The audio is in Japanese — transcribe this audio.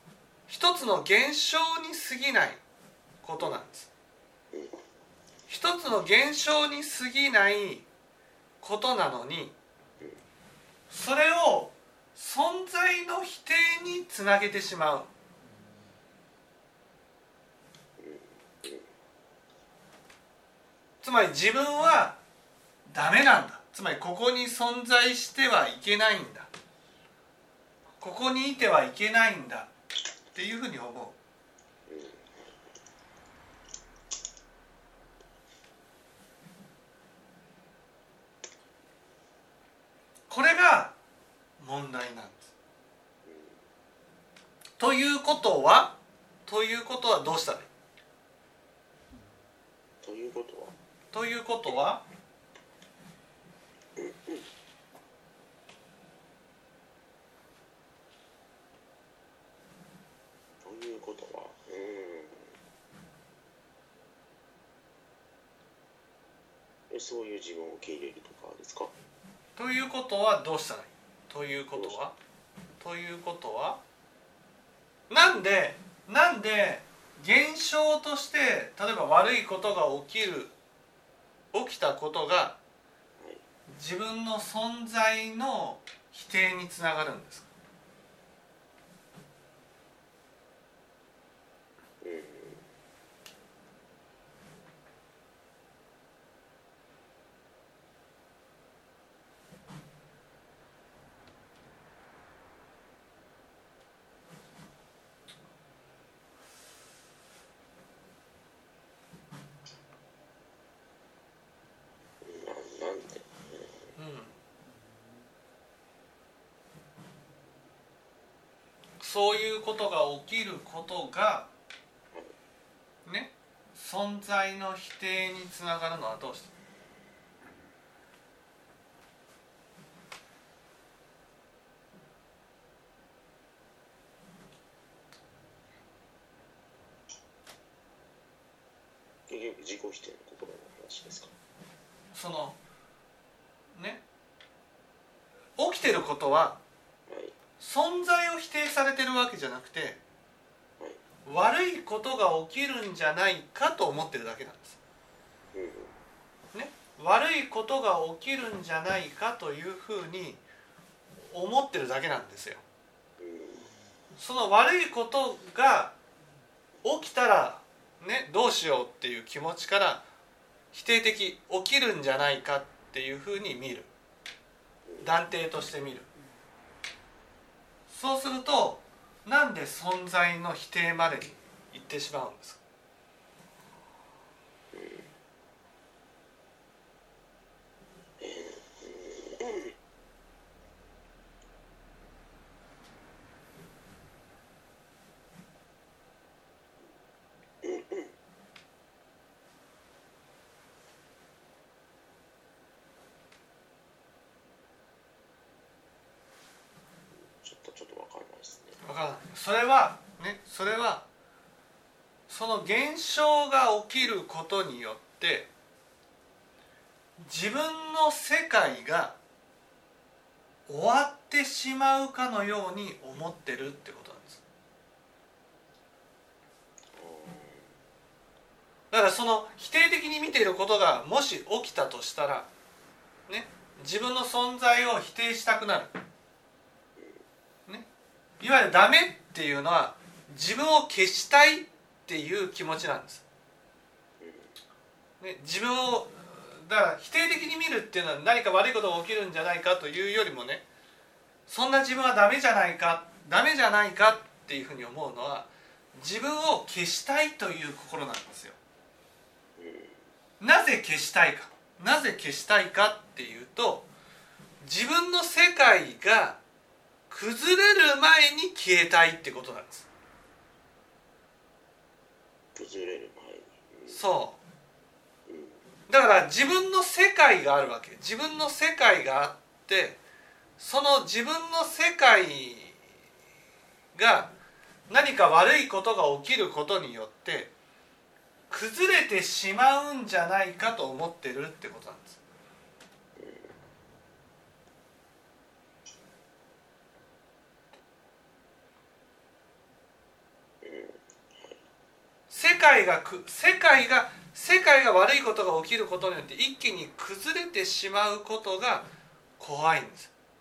一つの現象に過ぎないことなんです。一つの現象に過ぎないことなのにそれを存在の否定につなげてしまう。まり自分はダメなんだ。つまりここに存在してはいけないんだ。ここにいてはいけないんだ。っていうふうに思う。これが問題なんです。ということはということはどうしたらいいということはということはということはうん。えそういう自分を受け入れるとかですか？ということはどうしたらいい？ということは？ということは？なんでなんで現象として例えば悪いことが起きる起きたことが自分の存在の否定につながるんですそういうことが起きることがね存在の否定につながるのはどうして？結局自己否定の心の話ですか？そのね起きてることははい存在を否定されてるわけじゃなくてはい悪いことが起きるんじゃないかと思ってるだけなんです。うん。ね？悪いことが起きるんじゃないかというふうに思ってるだけなんですよ。うん。その悪いことが起きたらね？どうしようっていう気持ちから否定的起きるんじゃないかっていうふうに見る。断定として見るそうするとなんで存在の否定までに行ってしまうんですかちょっとちょっとわかんないあそれはねそれはその現象が起きることによって自分の世界が終わってしまうかのように思ってるってことなんです。だからその否定的に見ていることがもし起きたとしたらね自分の存在を否定したくなる、ね、いわゆるダメっていうのは自分を消したいっていう気持ちなんです、ね、自分をだから否定的に見るっていうのは何か悪いことが起きるんじゃないかというよりもねそんな自分はダメじゃないかダメじゃないかっていうふうに思うのは自分を消したいという心なんですよ。なぜ消したいか。なぜ消したいかっていうと自分の世界が崩れる前に消えたいってことなんです崩れる前に。そう。だから自分の世界があるわけ。自分の世界があってその自分の世界が何か悪いことが起きることによって崩れてしまうんじゃないかと思ってるってことなんです。世界がく世界が世界が悪いことが起きることによって一気に崩れてしまうことが怖いんです